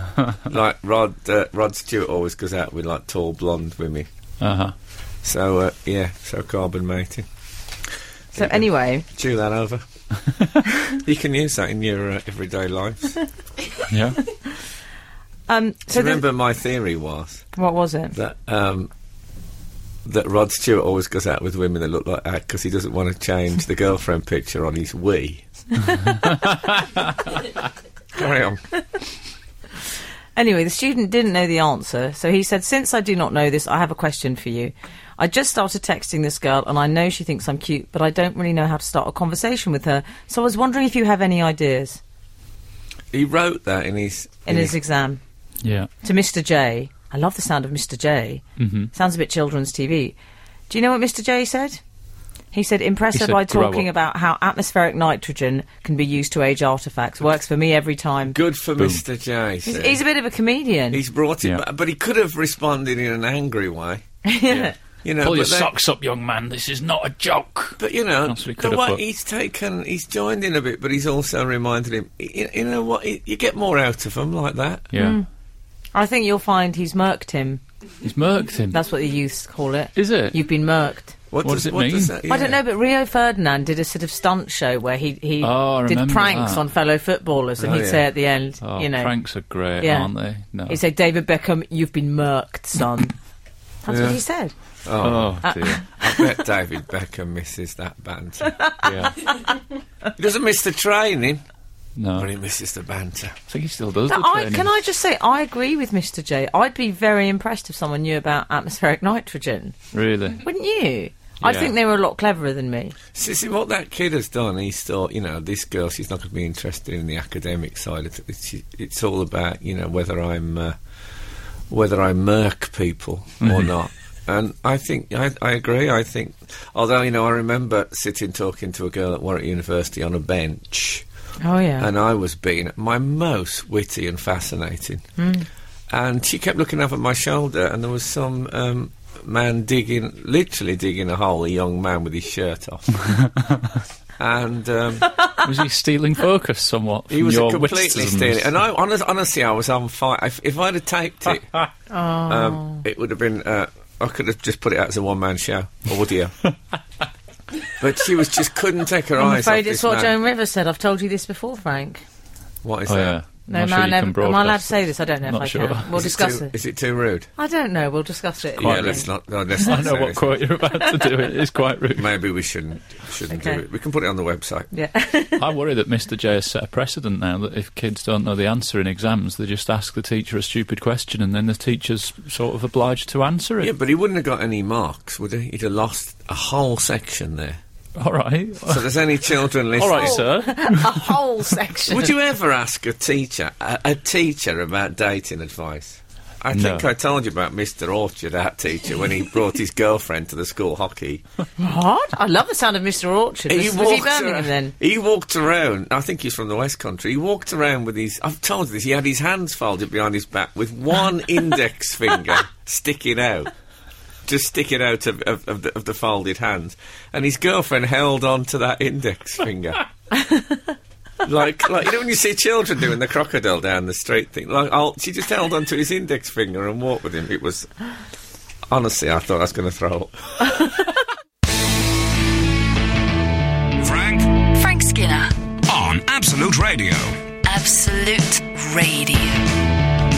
like Rod uh, Rod Stewart always goes out with like tall blonde women. Uh huh. So uh, yeah, so carbon mating. So anyway, Chew that over. you can use that in your uh, everyday lives. Yeah. um, so the- Remember, my theory was what was it? that um, that Rod Stewart always goes out with women that look like that because he doesn't want to change the girlfriend picture on his Wii. Carry on. Anyway, the student didn't know the answer, so he said, Since I do not know this, I have a question for you. I just started texting this girl, and I know she thinks I'm cute, but I don't really know how to start a conversation with her, so I was wondering if you have any ideas He wrote that in his in his exam Yeah. to Mr. J. I love the sound of Mr. J. Mm-hmm. Sounds a bit children's TV. Do you know what Mr. J said? He said, impressive He said, by "Grow up." talking about how atmospheric nitrogen can be used to age artifacts. Works for me every time. Good for Mr. J. He's, sir. he's a bit of a comedian. He's brought it, Yeah. back, but he could have responded in an angry way. You know, Pull but they- your socks up, young man. This is not a joke. But you know, That's what he the could have way put. he's taken, he's joined in a bit, but he's also reminded him. You, you know what? You get more out of him like that. Yeah. I think you'll find he's murked him. Mm. He's murked him. That's what the youths call it. Is it? You've been murked. What does it mean? that, I don't yeah. know, but Rio Ferdinand did a sort of stunt show where he, he Oh, I did remember pranks that. on fellow footballers, and Oh, he'd yeah. say at the end, oh, you know, pranks are great, Yeah. aren't they? No. he'd say, David Beckham, you've been murked, son. That's Yeah. what he said. oh, Uh, dear. I bet David Beckham misses that banter. yeah. he doesn't miss the training, No. but I he misses the banter. think he still does. But the I, training. can I just say, I agree with Mr. J. I'd be very impressed if someone knew about atmospheric nitrogen, Really? wouldn't you? I Yeah. think they were a lot cleverer than me. See, see, what that kid has done, he's thought, you know, this girl, she's not going to be interested in the academic side of it. It's, it's all about, you know, whether I'm, uh, whether I murk people or not. And I think, I, I agree, I think, although, you know, I remember sitting talking to a girl at Warwick University on a bench Oh, yeah. and I was being my most witty and fascinating. Mm. And she kept looking up at my shoulder, and there was some um, man digging, literally digging a hole, a young man with his shirt off. and um, Was he stealing focus somewhat? he from was your completely witticisms? stealing. And I honest, honestly, I was on fire. If, if I'd have taped it, um, it would have been. Uh, I could have just put it out as a one man show, audio. but she was just couldn't take her I'm eyes off afraid this it's what man. Joan Rivers said. I've told you this before, Frank. What is Oh, that? yeah. No, I'm not sure man, you ever- can am I allowed to broadcast say this? I don't know Not if I sure. can. We'll Is it discuss too- it. Is it too rude? I don't know. We'll discuss it. yeah, Then. let's not. no, let's not I know say what this. quote you're about to do. It is quite rude. Maybe we shouldn't shouldn't Okay. do it. We can put it on the website. Yeah. I worry that Mr. J has set a precedent now that if kids don't know the answer in exams, they just ask the teacher a stupid question and then the teacher's sort of obliged to answer it. Yeah, but he wouldn't have got any marks, would he? He'd have lost a whole section there. All right. So there's any children All listening? right, sir. a whole section. Would you ever ask a teacher a, a teacher about dating advice? I No. think I told you about Mr. Orchard, our teacher, when he brought his girlfriend to the school hockey. What? I love the sound of Mr. Orchard. Was, was he Birmingham around, then? He walked around. I think he's from the West Country. He walked around with his. I've told you this. He had his hands folded behind his back with one index finger sticking out, just sticking out of, of, of, the, of the folded hands, and his girlfriend held on to that index finger. like, like you know when you see children doing the crocodile down the street thing. Like, i she just held onto his index finger and walked with him. It was honestly, I thought I was going to throw up. Frank Frank Skinner, on Absolute Radio. Absolute Radio.